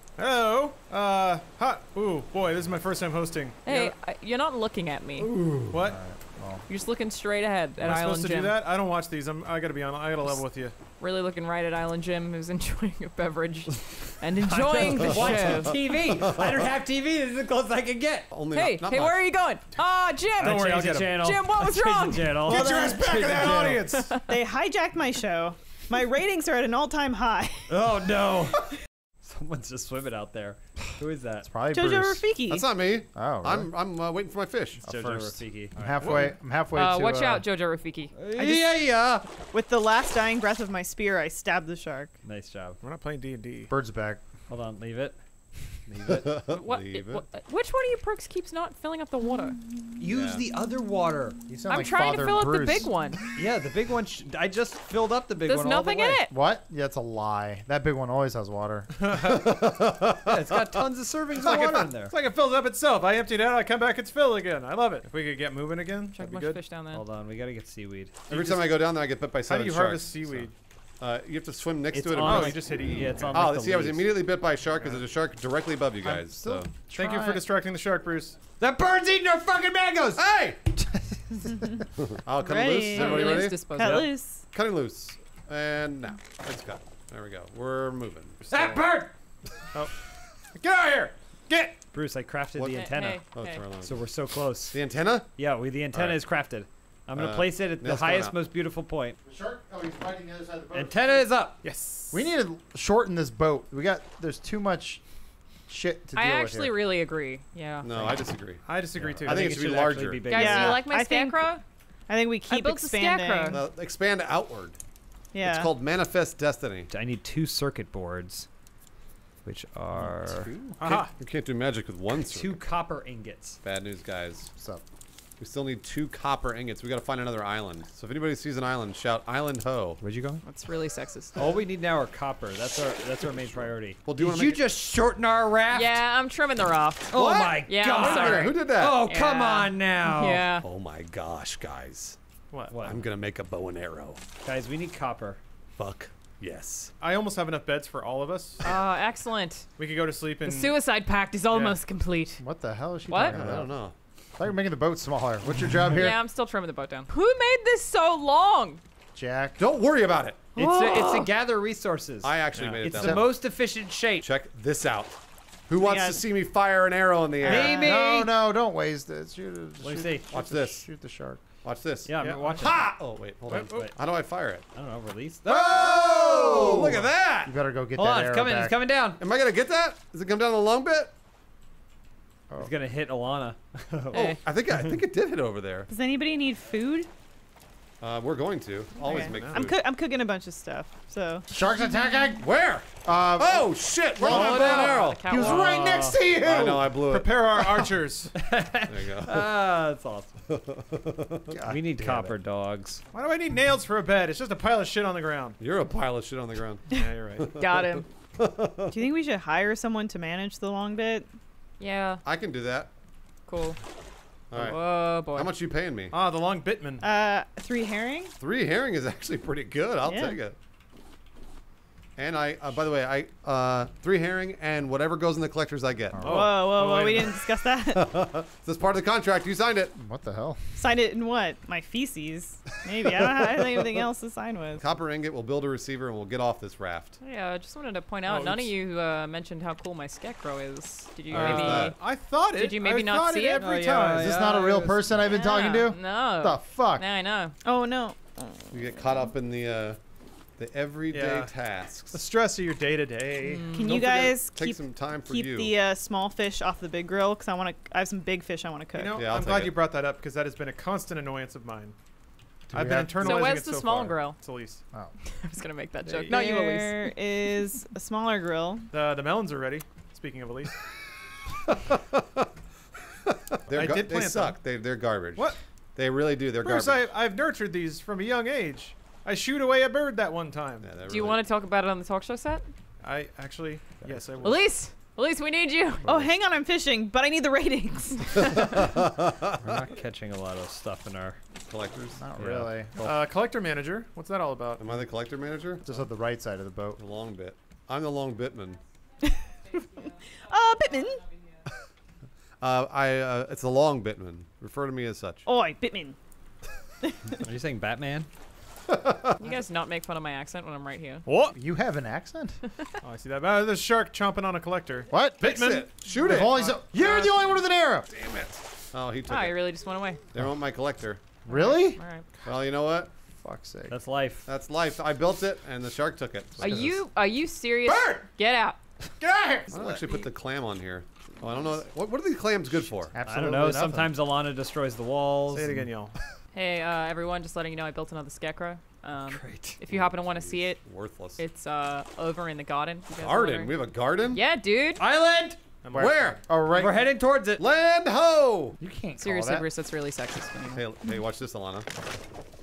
Hello. Uh, hot. Ooh, boy, this is my first time hosting. Hey, You I, you're not looking at me. know- what? You're just looking straight ahead at Am I Island supposed to Jim. do that? I don't watch these. I'm. I gotta be on. I gotta level with you. Really looking right at Island Jim, who's enjoying a beverage and enjoying the show. TV. I don't have TV. This is the closest I can get. Only Hey, not, not hey, much. where are you going? Ah, Jim. Don't worry, I I'll get the channel. Jim, what was wrong? The channel. Get your ass back in that channel. audience. They hijacked my show. My ratings are at an all-time high. Oh no. Someone's just swimming out there. Who is that? It's probably Jojo Bruce. Rafiki. That's not me. Oh, really? I'm I'm uh, waiting for my fish. It's Jojo first. Rafiki. I'm halfway. I'm halfway Uh, to. watch uh, out, Jojo Rafiki. Just- yeah, yeah. With the last dying breath of my spear, I stabbed the shark. Nice job. We're not playing D and D. Bird's back. Hold on. Leave it. Leave it. What, Leave it. what- Which one of you perks keeps not filling up the water? Use Yeah. the other water. You sound I'm like trying Father to fill up the big one. Yeah, the big one. Sh- I just filled up the big There's one. all the nothing in it. What? Yeah, it's a lie. That big one always has water. Yeah, it's got tons of servings of like water it, in there. It's like it fills up itself. I emptied it out. I come back. It's filled again. I love it. If we could get moving again, Check that'd be much good. fish down there. Hold on, we gotta get seaweed. Every time I go down there, I get bit by How do you sharks. harvest seaweed? Uh, you have to swim next It's to it. and on. Oh, press- you just hit E. Yeah, it's on. Oh, like the see, I was immediately bit by a shark because there's a shark directly above you guys. still- So. Thank you for distracting the shark, Bruce. That bird's eating our fucking mangoes. Hey! I'll cut Ready. loose. Is everybody William's ready? disposed Cut of. loose. Cutting loose. And now. Let's cut. There we go. We're moving. That bird. Oh, get out of here! Get! Bruce, I crafted What- the Hey, antenna. hey, Oh, hey. it's. So we're so close. the antenna? Yeah, we the antenna Alright. is crafted. I'm gonna Uh, place it at the highest, most beautiful point. The shark? He's fighting the other side of the boat. Antenna is up. Yes. We need to shorten this boat. We got there's too much shit to deal I with actually here. really agree. Yeah. No, I disagree. I disagree too. I think it should be larger. be bigger. Guys, do Yeah, you like my I think- scarecrow? I think we keep built expanding. scarecrow. No, expand outward. Yeah. It's called Manifest Destiny. I need two circuit boards, which are Aha. You can't do magic with one two copper ingots. Bad news, guys. What's up? We still need two copper ingots. We got to find another island. So if anybody sees an island, shout "Island Ho!" Where'd you go? That's really sexist. All we need now are copper. That's our that's our main priority. Well, do you Did wanna you make it- just shorten our raft? Yeah, I'm trimming the raft. Oh What? my Yeah, god. sorry. Who did that? Oh come on now. Yeah. Oh my gosh, guys! What? What? I'm gonna make a bow and arrow. Guys, we need copper. Fuck yes. I almost have enough beds for all of us. Oh, excellent. We could go to sleep in. The suicide pact is almost complete. What the hell is she What? talking I don't know. I thought you were making the boat smaller. What's your job here, Yeah, I'm still trimming the boat down. Who made this so long? Jack? Don't worry about it. It's a, it's to gather resources. I actually Yeah. made it it's down. the most efficient shape. Check this out. Who wants Yeah. to see me fire an arrow in the air? Me, me. No, no, don't waste it. Shoot, it. Let me shoot- see. shoot Watch the- this. Shoot the shark. Watch this. Yeah, Yeah. I'm watching. Ha! Oh wait, hold on. Wait, wait. How do I fire it? I don't know. Release. Oh! Look at that! You better go get Hold that on, arrow it's coming. back. It's coming down. Am I gonna get that? Does it come down the long bit? It's gonna hit Alana. Hey. I think I think it did hit over there. Does anybody need food? Uh, we're going to always Okay. make food. I'm coo- I'm cooking a bunch of stuff. So Sharks attacking! Where? Uh, Oh shit! Where's my Roll it bow and arrow? The he was catwalk. right next to you! I know I blew it. Prepare our archers. There you go. Ah, that's awesome. God we need copper it. dogs. Why do I need nails for a bed? It's just a pile of shit on the ground. You're a pile of shit on the ground. Yeah, you're right. Got him. do you think we should hire someone to manage the long bit? Yeah, I can do that. cool. All right. Whoa, boy. How much you paying me? Ah, the long bitman. Uh, three herring. Three herring is actually pretty good. I'll Yeah. take it. And I, uh, by the way, I uh, three herring and whatever goes in the collectors I get. Oh. whoa, whoa, Oh, whoa! wait We didn't discuss that. This is part of the contract. You signed it. What the hell? Signed it in what? My feces? Maybe. I don't have anything else to sign with. Copper ingot. We'll build a receiver and we'll get off this raft. Yeah, I just wanted to point out, Oh, none of you uh, mentioned how cool my scarecrow is. Did you Uh, maybe? that? I thought it. Did you maybe I not thought see it it? every Oh, yeah, time. Is this yeah, not a real was- person I've been talking to? No. The fuck? Now I know. Oh no. You get caught up in the uh, the everyday Yeah. tasks. The stress of your day to day. Mm. Can Don't you guys take keep some time for keep you? the uh, small fish off the big grill? Cause I want to. I have some big fish I want to cook. You know, Yeah, I'll I'm glad it. you brought that up because that has been a constant annoyance of mine. Do I've been have- internalizing So where's it the so small far. grill? It's Elise. Oh. I was gonna make that joke. you Not you, Elise. There is a smaller grill. The the melons are ready. Speaking of Elise, They're I did they plant suck. They they're garbage. What? They really do. They're Bruce, garbage. I, I've nurtured these from a young age. I shoot away a bird that one time. Yeah, they're Do you really- want to talk about it on the talk show set? I actually, yes, I will. Elise, Elise, we need you. Oh, hang on, I'm fishing, but I need the ratings. We're not catching a lot of stuff in our. collectors? Not Yeah. really. Uh, collector manager. What's that all about? Am I the collector manager? Just on the right side of the boat. The long bit. I'm the long bitman. uh, Bitman. Uh, I uh, it's the long bitman. Refer to me as such. Oi, Bitman. Are you saying Batman? You guys not make fun of my accent when I'm right here. What? You have an accent? Oh, I see that. Uh, there's a shark chomping on a collector. What? Fix Bitman. it. Shoot it. only so- You're the only one with an arrow. Damn it. Oh, he took Oh, it. you really just went away. They want my collector. Really? All right. Well, you know what? Fuck's sake. That's life. That's life. I built it, and the shark took it. Are you are you serious? Bird! Get out. Get out of here! I'll actually put the clam on here. Oh, I don't know. What, what are these clams good for? Absolutely I don't know. nothing. Sometimes Alana destroys the walls. Say it again, y'all. Hey, uh, everyone, just letting you know I built another scarecrow. Um, Great. if you happen to want to see it, Worthless. it's uh, over in the garden. if you guys are garden. We have a garden. Yeah, dude. Island. I'm Where? Oh, right. We're heading towards it. Land ho! You can't call Seriously, that. Bruce, that's really sexist. anyway. Hey, hey, watch this, Alana.